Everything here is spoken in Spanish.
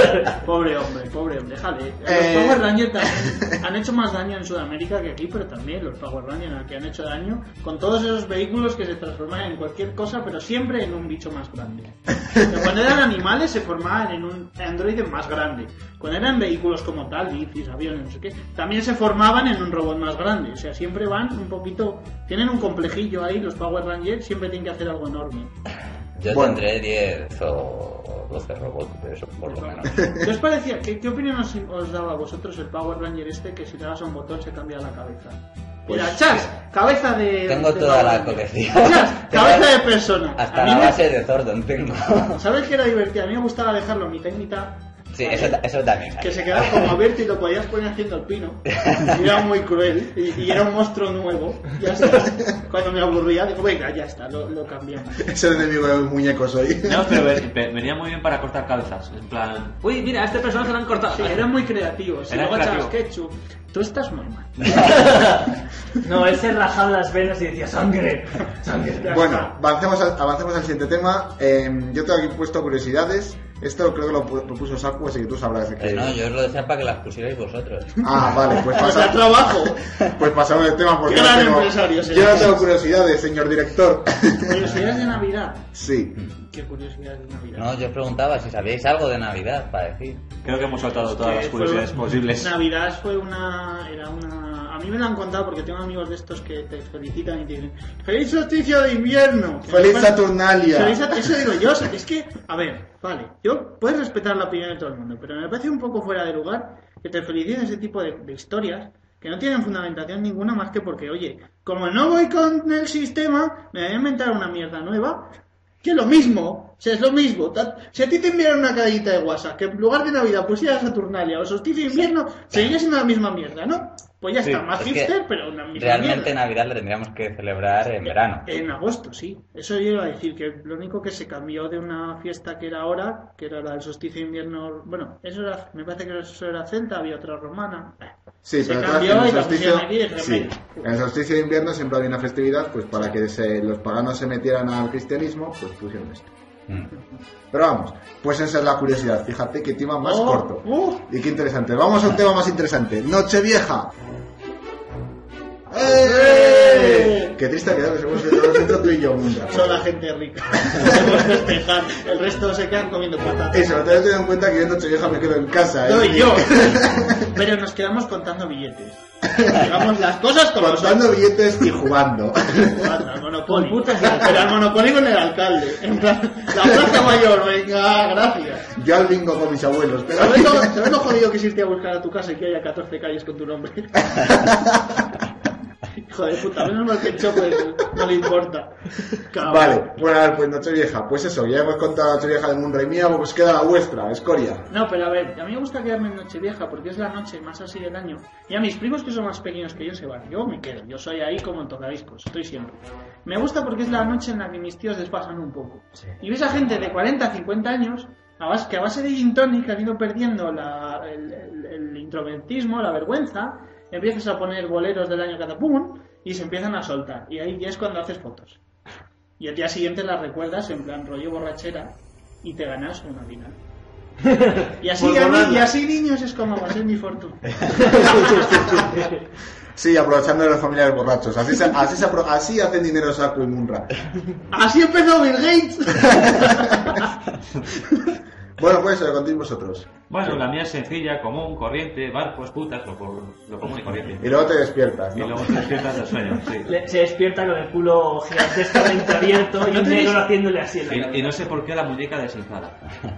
Pobre hombre, pobre hombre, déjale. Eh. Los Power Rangers también han hecho más daño en Sudamérica que aquí, pero también los Power Rangers que han hecho daño con todos esos vehículos que se transforman en cualquier cosa, pero siempre en un bicho más grande. Pero cuando eran animales se formaban en un androide más grande. Cuando eran vehículos como tal, bicis, aviones, no sé qué, también se formaban en un robot más grande. O sea, siempre van un poquito... Tienen un complejillo ahí, los Power Rangers siempre tienen que hacer algo enorme. Yo Bueno. tendré 10 o 12 robots, de eso por lo menos. ¿Qué os parecía? ¿Qué, qué opinión os, os daba a vosotros el Power Ranger este que si le das a un botón se cambia la cabeza? Pues- Era chas, cabeza de. Tengo de toda la vagabundo. colección. Chas, cabeza de persona. Hasta A mí la me- base de Zordon tengo. ¿Sabes qué era divertido? A mí me gustaba dejarlo mitad y mitad. Sí, ¿vale? eso, ta- eso también. Que se quedaba como abierto y lo podías poner haciendo el pino. Y era muy cruel. Y, y era un monstruo nuevo. Ya está. Cuando me aburría, digo, venga, ya está, lo, lo cambiamos. Ese enemigo de muñecos hoy. No, pero ve- ve- venía muy bien para cortar cabezas. En plan, uy, mira, a este personaje lo han cortado. Sí, ¿eh? eran muy creativos. Y Era luego echabas creativo. ketchup. Tú estás muy mal. No, él se rajaba las venas y decía sangre. Sangre. Bueno, avancemos, al- avancemos al siguiente tema. Eh, yo tengo aquí puesto curiosidades. Esto creo que lo pu- propuso Saku, así que tú sabrás de qué. Eh, no, yo os lo decía para que las pusierais vosotros. Ah, vale, pues Pues al pasamos. trabajo. Pues pasamos del tema porque Qué yo no gran tengo, yo no empresario, señor. tengo curiosidades, señor director. Curiosidades de Navidad. sí. Qué curiosidades de Navidad. No, yo os preguntaba si sabíais algo de Navidad para decir. Creo que hemos saltado todas las Eh, fue- curiosidades posibles. Navidad fue una, era una... A mí me lo han contado porque tengo amigos de estos que te felicitan y te dicen ¡Feliz solsticio de invierno! Que Feliz me- Saturnalia. Feliz Sat- Eso digo yo, o sea, que es que... A ver, vale, yo puedes respetar la opinión de todo el mundo, pero me parece un poco fuera de lugar que te feliciten ese tipo de, de historias que no tienen fundamentación ninguna más que porque, oye, como no voy con el sistema, me voy a inventar una mierda nueva que es lo mismo, o sea, es lo mismo. Ta- Si a ti te enviaron una cadillita de WhatsApp, que en lugar de Navidad pusieras Saturnalia o solsticio de invierno, seguiría siendo la misma mierda, ¿no? Pues ya Sí, está, más es que hipster, pero una misma Realmente mierda. eh. Navidad la tendríamos que celebrar en verano. En agosto, sí. Eso yo iba a decir, que lo único que se cambió de una fiesta que era ahora, que era la del solsticio de invierno, bueno, eso era, me parece que eso era celta, había otra romana. Sí, Se pero atrás cambió en el y la solsticio, pusieron aquí y dijeron, sí, "Venga". en el solsticio de invierno siempre había una festividad, pues para que se- los paganos se metieran al cristianismo, pues pusieron esto. Mm. Pero vamos, pues esa es la curiosidad. Fíjate qué tema más Oh, corto. uh, Y qué interesante. Vamos a un tema más interesante. Nochevieja. ¡Eh! Qué triste ha quedado, nos hemos nos hemos hecho tú y yo mundas. son la gente rica. Podemos festejar. El resto se quedan comiendo patatas. Eso, te has tenido en cuenta que yo en Nochevieja me quedo en casa. ¿eh? Soy yo. Pero nos quedamos contando billetes. Digamos las cosas como Contando son. billetes y jugando. Jugando al Monopoly. Con putas y al- Pero al Monopoly con el alcalde. En plan, la plaza mayor, venga, gracias. Yo al bingo con mis abuelos. Pero ¿Sabes lo, sabes lo jodido que es irte a buscar a tu casa y que haya 14 calles con tu nombre? Hijo de puta, menos mal que el choco no le importa. Cabrón. Vale, bueno, a ver, pues Nochevieja. Pues eso, ya hemos contado la Nochevieja de Munra y mía, pues queda la vuestra, escoria. No, pero a ver, a mí me gusta quedarme en Nochevieja porque es la noche más así del año. Y a mis primos que son más pequeños que yo se van. Yo me quedo, yo soy ahí como en tocadiscos, estoy siempre. Me gusta porque es la noche en la que mis tíos despasan un poco. Y ves a gente de 40, 50 años a base, que a base de gin tonic han ido perdiendo la- el, el- el introvertismo, la vergüenza. Empiezas a poner boleros del año catapum y se empiezan a soltar. Y ahí ya es cuando haces fotos. Y al día siguiente las recuerdas en plan rollo borrachera y te ganas una vida. Y así, Por a mí- volarla. y así niños es como va a ser mi fortuna. Sí, aprovechando de los familiares borrachos. Así, se- así, se apro- así hacen dinero Saku y Munra. Así empezó Bill Gates. Bueno, pues eso, contéis vosotros. Bueno, la mía es sencilla, común, corriente, barcos, putas, lo, por- lo común y Y Eh, corriente. luego te despiertas, Y ¿no? luego te despiertas del sueño, sí. Le- se despierta con el culo gigantescamente abierto y ¿No un tenéis- negro haciéndole así en la Y, y cabeza. no sé por qué la muñeca desinflada.